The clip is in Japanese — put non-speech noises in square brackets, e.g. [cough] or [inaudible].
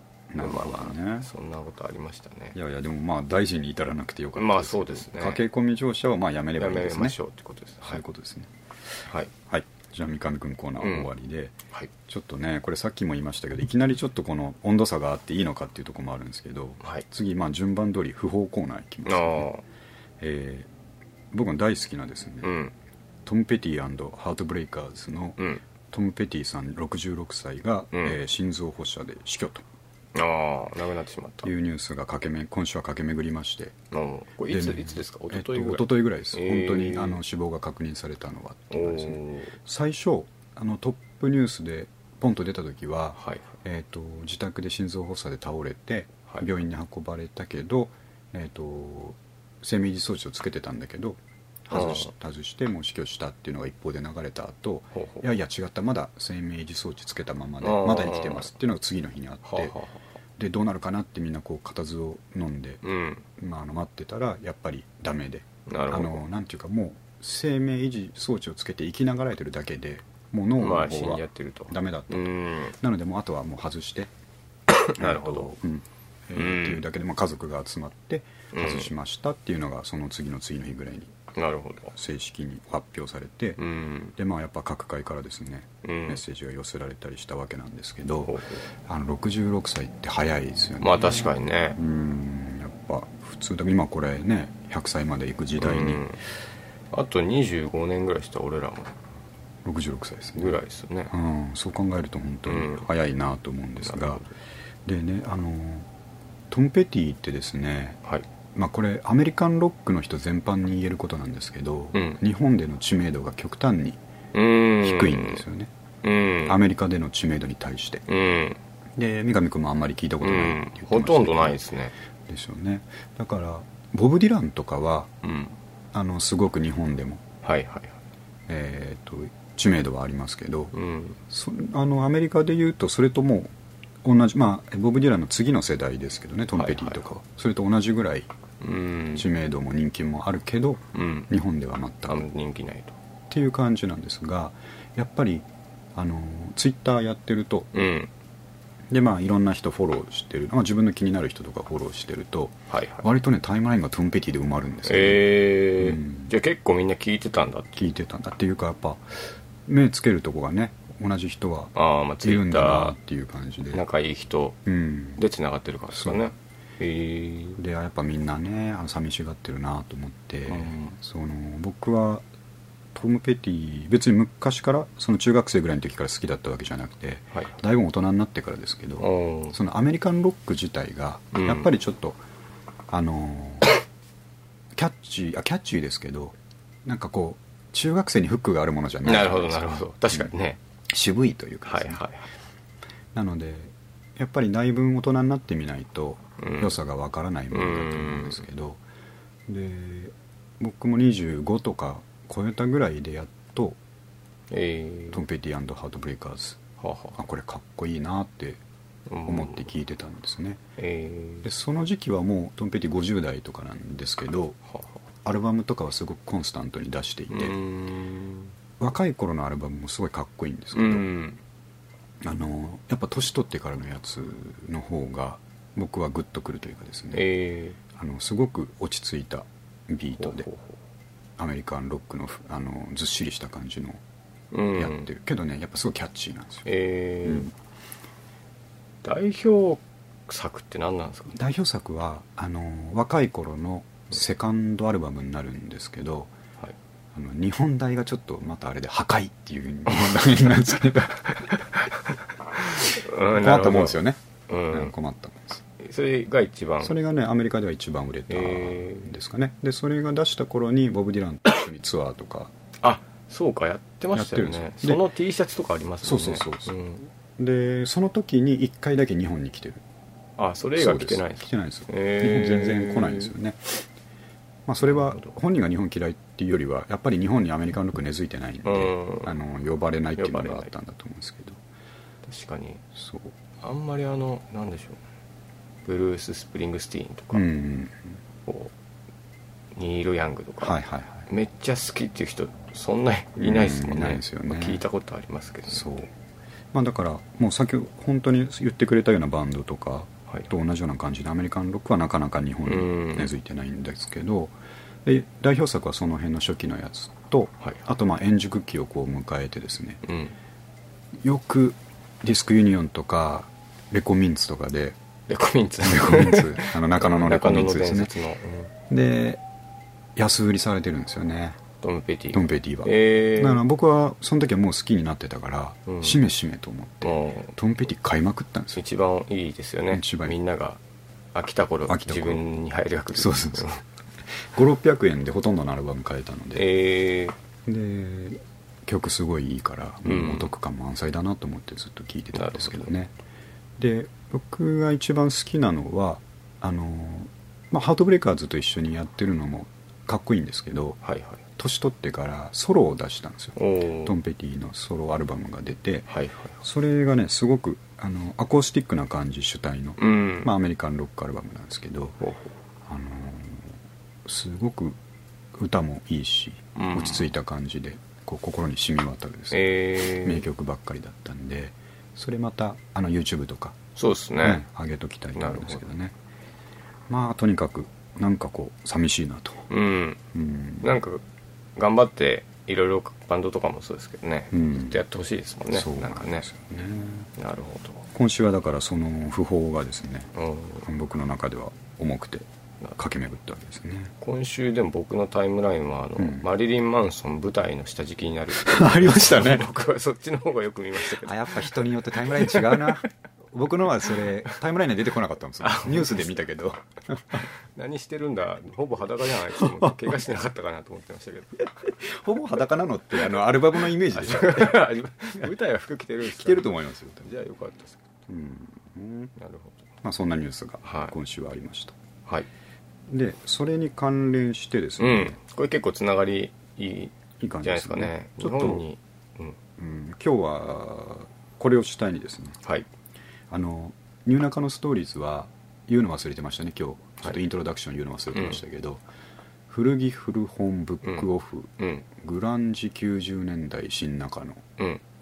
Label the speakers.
Speaker 1: なるほどね、
Speaker 2: まあまあそんなことありましたね
Speaker 1: いやいやでもまあ大事に至らなくてよかった
Speaker 2: まあそうですね
Speaker 1: 駆け込み乗車はまあやめれば
Speaker 2: や
Speaker 1: いいで
Speaker 2: め
Speaker 1: すね
Speaker 2: ましょうってことです
Speaker 1: そういうことですね
Speaker 2: はい
Speaker 1: はいじゃあ三上君コーナー終わりで、
Speaker 2: はい
Speaker 1: ちょっとねこれさっきも言いましたけどいきなりちょっとこの温度差があっていいのかっていうところもあるんですけど、
Speaker 2: はい
Speaker 1: 次まあ順番通り不法コーナーいきます、
Speaker 2: ああ
Speaker 1: えー僕の大好きなですね、
Speaker 2: うん
Speaker 1: トム・ペティハートブレイカーズの
Speaker 2: うん
Speaker 1: トム・ペティさん66歳が、
Speaker 2: うん
Speaker 1: えー心臓発射で死去
Speaker 2: ああなくなってしまった
Speaker 1: というニュースが駆けめ今週は駆け巡りまして
Speaker 2: うんこれいつ
Speaker 1: でね
Speaker 2: いつですか一昨日ぐら
Speaker 1: えっ
Speaker 2: い
Speaker 1: と一昨日ぐらいです、
Speaker 2: えー
Speaker 1: 本当にあの死亡が確認されたのはって
Speaker 2: お
Speaker 1: いう感じですね
Speaker 2: ー
Speaker 1: 最初あのトップニュースでポンと出た時は、
Speaker 2: はい
Speaker 1: えー、と自宅で心臓発作で倒れて、
Speaker 2: はい
Speaker 1: 病院に運ばれたけど、えー、と生命維持装置をつけてたんだけど外し外してもう死去したっていうのが一方で流れた後
Speaker 2: ほうほう
Speaker 1: いやいや違ったまだ生命維持装置つけたままで
Speaker 2: あー
Speaker 1: まだ生きてますっていうのが次の日にあって
Speaker 2: はあはあはあ
Speaker 1: でどうなるかなってみんなこう固唾を飲んで、
Speaker 2: うん
Speaker 1: まあ、あの待ってたらやっぱりダメで
Speaker 2: なるほど
Speaker 1: あのなんていうかもう生命維持装置をつけて生きながらえてるだけでもう脳の
Speaker 2: まあ死
Speaker 1: 方
Speaker 2: んじゃ
Speaker 1: は
Speaker 2: ってると
Speaker 1: ダメだった、
Speaker 2: うん
Speaker 1: なのでもうあとはもう外して
Speaker 2: [laughs] なるほど
Speaker 1: えっとうんえ
Speaker 2: うん
Speaker 1: ーっていうだけで、まあ、家族が集まって
Speaker 2: うん
Speaker 1: 外しましたっていうのがその次の次の日ぐらいに
Speaker 2: なるほど
Speaker 1: 正式に発表されて、
Speaker 2: うん
Speaker 1: でまあやっぱ各界からですね、
Speaker 2: う
Speaker 1: メ
Speaker 2: ん
Speaker 1: ッセージが寄せられたりしたわけなんですけ
Speaker 2: ほうほ
Speaker 1: ど
Speaker 2: う
Speaker 1: あの66歳って早いですよね、
Speaker 2: まあ確かにね
Speaker 1: うんやっぱ普通だ今これね100歳まで行く時代に
Speaker 2: うんあと25年ぐらいしたら俺らも
Speaker 1: 66歳ですね
Speaker 2: ぐらいですよね
Speaker 1: うん、そう考えると本当に早いなと思うんです
Speaker 2: な
Speaker 1: が
Speaker 2: る、
Speaker 1: でねあのトム・ペティってですね、
Speaker 2: はい
Speaker 1: まあ、これアメリカンロックの人全般に言えることなんですけど、
Speaker 2: うん
Speaker 1: 日本での知名度が極端に
Speaker 2: うん
Speaker 1: 低いんですよね、
Speaker 2: うん
Speaker 1: アメリカでの知名度に対して
Speaker 2: うん
Speaker 1: で三上君もあんまり聞いたこ
Speaker 2: う
Speaker 1: とないっ
Speaker 2: ん
Speaker 1: て言ってましたけど、
Speaker 2: ほとんどないですね
Speaker 1: ですよねだからボブ・ディランとかは
Speaker 2: うん
Speaker 1: あのすごく日本でも、
Speaker 2: はいはいはい
Speaker 1: えー、と知名度はありますけど、
Speaker 2: うん
Speaker 1: そあのアメリカで言うとそれともう同じまあボブ・ディランの次の世代ですけどねトンペティとかは、それと同じぐらい
Speaker 2: うん
Speaker 1: 知名度も人気もあるけど、
Speaker 2: うん
Speaker 1: 日本では全
Speaker 2: あ
Speaker 1: く
Speaker 2: ん
Speaker 1: っ
Speaker 2: ま人気ないと
Speaker 1: ていう感じなんですがやっぱりあのツイッターやってると
Speaker 2: うん
Speaker 1: でまあいろんな人フォローしてる、まあ、自分の気になる人とかフォローしてると
Speaker 2: はいはい
Speaker 1: 割とねタイムラインがトンペティで埋まるんですよ、
Speaker 2: え
Speaker 1: うん
Speaker 2: ーじゃあ結構みんな聞いてたんだって
Speaker 1: 聞いてたんだっていうかやっぱ目つけるとこがね同じ人は
Speaker 2: ああまあ
Speaker 1: い
Speaker 2: ツイ
Speaker 1: るん
Speaker 2: ッ
Speaker 1: だな
Speaker 2: タ
Speaker 1: っていう感じ
Speaker 2: ー
Speaker 1: で
Speaker 2: 仲いい人
Speaker 1: うん
Speaker 2: で繋がってるからですか
Speaker 1: そ
Speaker 2: ね
Speaker 1: う
Speaker 2: へえ
Speaker 1: でやっぱみんなねあの寂しがってるなと思って、
Speaker 2: うん
Speaker 1: その僕はトム・ペティ別に昔からその中学生ぐらいの時から好きだったわけじゃなくて
Speaker 2: はい
Speaker 1: だいぶ大人になってからですけど
Speaker 2: おー
Speaker 1: そのアメリカンロック自体が
Speaker 2: うん
Speaker 1: やっぱりちょっと、あのキャッチーあキャッチーですけどなんかこう中学生にフックがあるものじゃない
Speaker 2: なるほどなるほど確かにね
Speaker 1: 渋いというか
Speaker 2: は
Speaker 1: です
Speaker 2: い
Speaker 1: ね、
Speaker 2: はい
Speaker 1: なのでやっぱりだいぶ大人になってみないと
Speaker 2: うん
Speaker 1: 良さがわからないものだと思うんですけど、で僕も25とか超えたぐらいでやっと
Speaker 2: えー
Speaker 1: トンペティハートブレイカーズ
Speaker 2: はあは
Speaker 1: あこれかっこいいなって
Speaker 2: あうん
Speaker 1: 思って聞いてたんですね、
Speaker 2: えー
Speaker 1: でその時期はもうトンペティ50代とかなんですけど
Speaker 2: はあは
Speaker 1: アルバムとかはすごくコンスタントに出していて、
Speaker 2: あうーん
Speaker 1: 若い頃のアルバムもすごいかっこいいんですけ
Speaker 2: う
Speaker 1: ど、
Speaker 2: ん
Speaker 1: あのやっぱ年取ってからのやつの方が僕はグッとくるというかですね、
Speaker 2: えー
Speaker 1: あのすごく落ち着いたビー
Speaker 2: ほ
Speaker 1: ト
Speaker 2: う
Speaker 1: で
Speaker 2: ほ
Speaker 1: アメリカンロックのふあのずっしりした感じの
Speaker 2: うほううん
Speaker 1: やってる、けどねやっぱすごいキャッチーなんですよ
Speaker 2: えー
Speaker 1: うん
Speaker 2: 代表作って何なんですか
Speaker 1: 代表作はあの若い頃のセカンドアルバムになるんですけど
Speaker 2: はい
Speaker 1: あの日本代がちょっとまたあれで「破壊」っていう日本代なん
Speaker 2: [laughs]
Speaker 1: ですけど
Speaker 2: うん
Speaker 1: [laughs] 困ったもんですよね、
Speaker 2: う
Speaker 1: うん
Speaker 2: ん
Speaker 1: 困ったもんです
Speaker 2: それが一番
Speaker 1: それがねアメリカでは一番売れた
Speaker 2: へ
Speaker 1: ん
Speaker 2: ー
Speaker 1: ですかね、でそれが出した頃にボブ・ディランと一緒にツアーとか
Speaker 2: あそうかやってましたよ
Speaker 1: やってる
Speaker 2: ね
Speaker 1: んですよ
Speaker 2: その T シャツとかありますよね
Speaker 1: そうそうそうそうんでその時に1回だけ日本に来てる
Speaker 2: あそれ以外着てないん
Speaker 1: で
Speaker 2: ですす
Speaker 1: 来てないんですよ、
Speaker 2: へー
Speaker 1: 日本全然来ないんですよね、まあ、それは本人が日本嫌いっていうよりはやっぱり日本にアメリカのロック根付いてないんで、
Speaker 2: うん
Speaker 1: あの呼ばれないっていうのがあったんだと思うんですけど
Speaker 2: 確かに
Speaker 1: そう
Speaker 2: あんまりあのなんでしょうブルース・スプリングスティーンとか、
Speaker 1: うんうん
Speaker 2: こうニール・ヤングとか、
Speaker 1: はいはいはい
Speaker 2: めっちゃ好きっていう人そんないないです
Speaker 1: う
Speaker 2: もん
Speaker 1: ん
Speaker 2: ね
Speaker 1: いないですよね
Speaker 2: まあ聞いたことありますけど、ね、
Speaker 1: そうまあだからもう先ほど本当に言ってくれたようなバンドとか
Speaker 2: はい
Speaker 1: と同じような感じでアメリカンロックはなかなか日本
Speaker 2: う
Speaker 1: に
Speaker 2: ん
Speaker 1: 根付いてないんですけどで代表作はその辺の初期のやつと
Speaker 2: はい
Speaker 1: あとまあ円熟期をこう迎えてですね
Speaker 2: うん
Speaker 1: よくディスクユニオンとかレコミンツとかで
Speaker 2: レコミンツ
Speaker 1: レコミン
Speaker 2: [laughs]
Speaker 1: ツあの中野のレコ
Speaker 2: 中
Speaker 1: ミン
Speaker 2: 野の
Speaker 1: ツで
Speaker 2: 伝
Speaker 1: すね
Speaker 2: 説の、うん
Speaker 1: で安売りされてるんですよね
Speaker 2: ドン・ペティ
Speaker 1: ドンペティは、
Speaker 2: えー、
Speaker 1: だから僕はその時はもう好きになってたから、
Speaker 2: うん
Speaker 1: しめしめと思って
Speaker 2: もう
Speaker 1: ドンペティ買いまくったんですよ
Speaker 2: 一番いいですよね
Speaker 1: 一番いい
Speaker 2: みんなが飽きた頃
Speaker 1: 飽きた頃
Speaker 2: 自分に入りが来る
Speaker 1: そうそうそう5600円でほとんどのアルバム買えたので、
Speaker 2: え
Speaker 1: で曲すごいいいから、
Speaker 2: うん
Speaker 1: もうお得感満載だなと思ってずっと聴いてたんですけどねで僕が一番好きなのはあの、まあ、ハートブレイカーズと一緒にやってるのもかっこいいんですけど
Speaker 2: ー、はいはい
Speaker 1: 年取ってからソロを出したんですよ
Speaker 2: おお
Speaker 1: トンペティのソロアルバムが出て
Speaker 2: はいはい
Speaker 1: それがねすごくあのアコースティックな感じ主体の、
Speaker 2: うん
Speaker 1: まあ、アメリカンロックアルバムなんですけど、
Speaker 2: ほうほ
Speaker 1: あのーすごく歌もいいし、
Speaker 2: うん
Speaker 1: 落ち着いた感じでこう心に染み渡るですね、
Speaker 2: えー、
Speaker 1: 名曲ばっかりだったんでそれまたあの YouTube とか、
Speaker 2: そうですね、
Speaker 1: ね上げときたいと思うんですけどねまあとにかくなんかこう寂しいなと、
Speaker 2: うん
Speaker 1: うん
Speaker 2: なんか頑張っていろいろバンドとかもそうですけどね、
Speaker 1: うん
Speaker 2: ずっとやってほしいですもんね
Speaker 1: そう
Speaker 2: な
Speaker 1: なんん
Speaker 2: かね
Speaker 1: ですよね
Speaker 2: なる
Speaker 1: 今週はだからその訃報がですね
Speaker 2: ほど、うん、
Speaker 1: 僕の中では重くて駆け巡ったわけですね
Speaker 2: 今週でも僕のタイムラインはあの、
Speaker 1: うん
Speaker 2: マリリン・マンソン舞台の下敷きになる
Speaker 1: [laughs] ありましたね
Speaker 2: 僕はそっちの方がよく見ましたけど
Speaker 1: あやっぱ人によってタイムライン違うな僕のはそれタイムラインには出てこなかったんですよニュースで見たけど
Speaker 2: 何してるんだほぼ裸じゃないですか怪我してなかったかなと思って
Speaker 1: [laughs]
Speaker 2: ましたけ
Speaker 1: ほぼ裸なのってあのアルバムのイメージでしょ
Speaker 2: [laughs] ど舞台は服着てるんですか
Speaker 1: 聞けると思いますよ、
Speaker 2: じゃあよかったです
Speaker 1: うん
Speaker 2: なるほど
Speaker 1: まあ、そんなニュースが
Speaker 2: はい
Speaker 1: 今週はありました、
Speaker 2: はい
Speaker 1: でそれに関連してです
Speaker 2: う
Speaker 1: ね
Speaker 2: ん、これ結構つながりいい
Speaker 1: いい感
Speaker 2: じ
Speaker 1: じで
Speaker 2: ゃないですす
Speaker 1: よ
Speaker 2: か
Speaker 1: ね
Speaker 2: ね
Speaker 1: ちょっ
Speaker 2: 日
Speaker 1: と、
Speaker 2: 本に、うん、
Speaker 1: うん今日はこれを主体にですね
Speaker 2: はい
Speaker 1: あの「ニューナカのストーリーズ」は言うの忘れてましたね今日ちょっとイントロダクション言うの忘れてましたけど、古着古本ブックオフ、
Speaker 2: うん
Speaker 1: グランジ90年代新中野
Speaker 2: うん